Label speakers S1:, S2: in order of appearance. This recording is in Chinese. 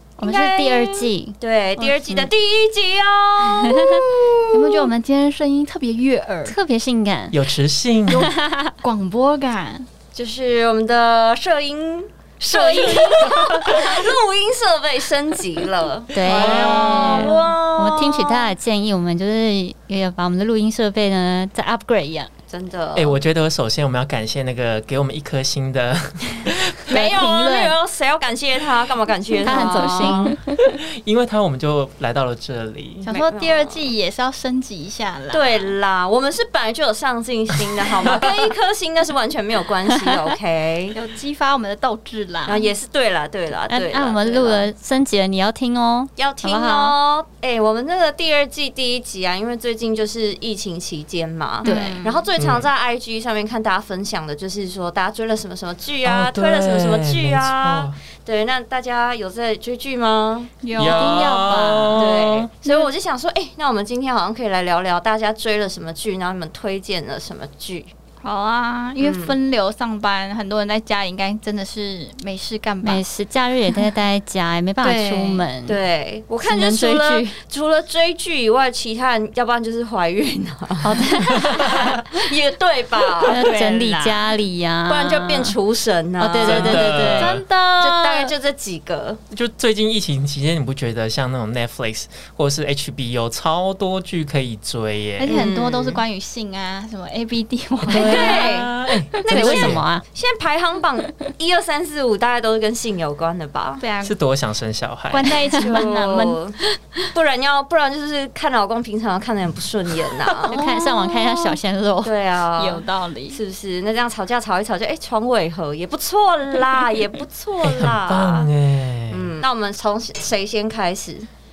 S1: 我们是第二季。
S2: 对，第二季的第一集
S1: ，
S2: 哦。
S3: 有没有觉得我们今天声音特别悦耳
S1: 特别性感，
S4: 有磁性，
S3: 广播感？
S2: 就是我们的摄音、摄音、 录音设备升级了。哎
S1: 对。
S2: 哇
S1: 我们听取大家的建议，我们就是也要把我们的录音设备呢再 upgrade 一样。
S2: 真的，
S4: 哎、我觉得首先我们要感谢那个给我们一颗星的，
S2: 没有啊，
S1: 评论
S2: 没有，谁要感谢他？干嘛感谢
S1: 他很走心，
S4: 因为他我们就来到了这里。
S3: 想说第二季也是要升级一下啦。，
S2: 对啦，我们是本来就有上进心的，好 吗？跟一颗星那是完全没有关系的，OK。
S3: 有激发我们的斗志啦。
S2: 啊，也是对啦，对啦，
S1: 那
S2: 对啊啦。
S1: 那我们
S2: 对
S1: 录
S2: 啦
S1: 了升级了，你要听哦。
S2: 要听
S1: 好不好
S2: 哦。哎、我们那个第二季第一集啊，因为最近就是疫情期间嘛，
S1: 对
S3: 嗯
S2: 然后最常在 IG 上面看大家分享的，就是说大家追了什么什么剧啊，
S4: 哦
S2: 推了什么什么
S4: 对
S2: 剧啊
S4: 没。错
S2: 对，那大家有在追剧吗？
S3: 有
S4: 有
S3: 要
S4: 哦
S3: 吧？
S2: 对，所以我就想说，哎、那我们今天好像可以来聊聊大家追了什么剧，然后你们推荐了什么剧。
S3: 好啊，因为
S1: 嗯
S3: 分流上班，很多人在家里应该真的是没事干吧
S1: 美？食假日也待待在家，也没办法
S3: 啊对
S1: 出门。，
S2: 对啊我看
S3: 只
S2: 就除
S3: 能追
S2: 了
S3: 剧
S2: 除了追剧以外，其他人要不然就是怀孕啊，
S1: 好的，
S2: 也对吧？
S1: 要
S3: 对啦
S1: 整理家里呀，
S2: 不然就变厨神呐、
S1: 哦，对对对对对，
S4: 真
S3: 真的，
S2: 就大
S3: 就
S2: 概就这几个，
S4: 就最近疫情期间，你不觉得像那种 Netflix 或者是 HBO 超多剧可以追耶、
S3: 而且很多都
S1: 嗯
S3: 是关于性啊，什么 ABD 网
S2: 对
S4: 啊，哎、
S1: 这
S4: 真
S1: 里
S4: 的
S1: 为
S4: 耶
S1: 什么啊？
S2: 现在排行榜一二三四五大概都是跟性有关的 吧。
S3: 对啊，
S4: 是多想生小孩？
S3: 关在一起
S2: 就
S3: 闷啊闷。
S2: 不然要不然就是看老公平常看的很不顺眼呐、啊
S1: 就看上网看一下小鲜肉，
S2: 对啊，
S3: 有道理，
S2: 是不是？那这样吵架吵一吵就哎、床尾和也不错啦，也不错
S4: 哎、很
S2: 啦
S4: 棒。哎、
S2: 嗯，那我们从谁先开始？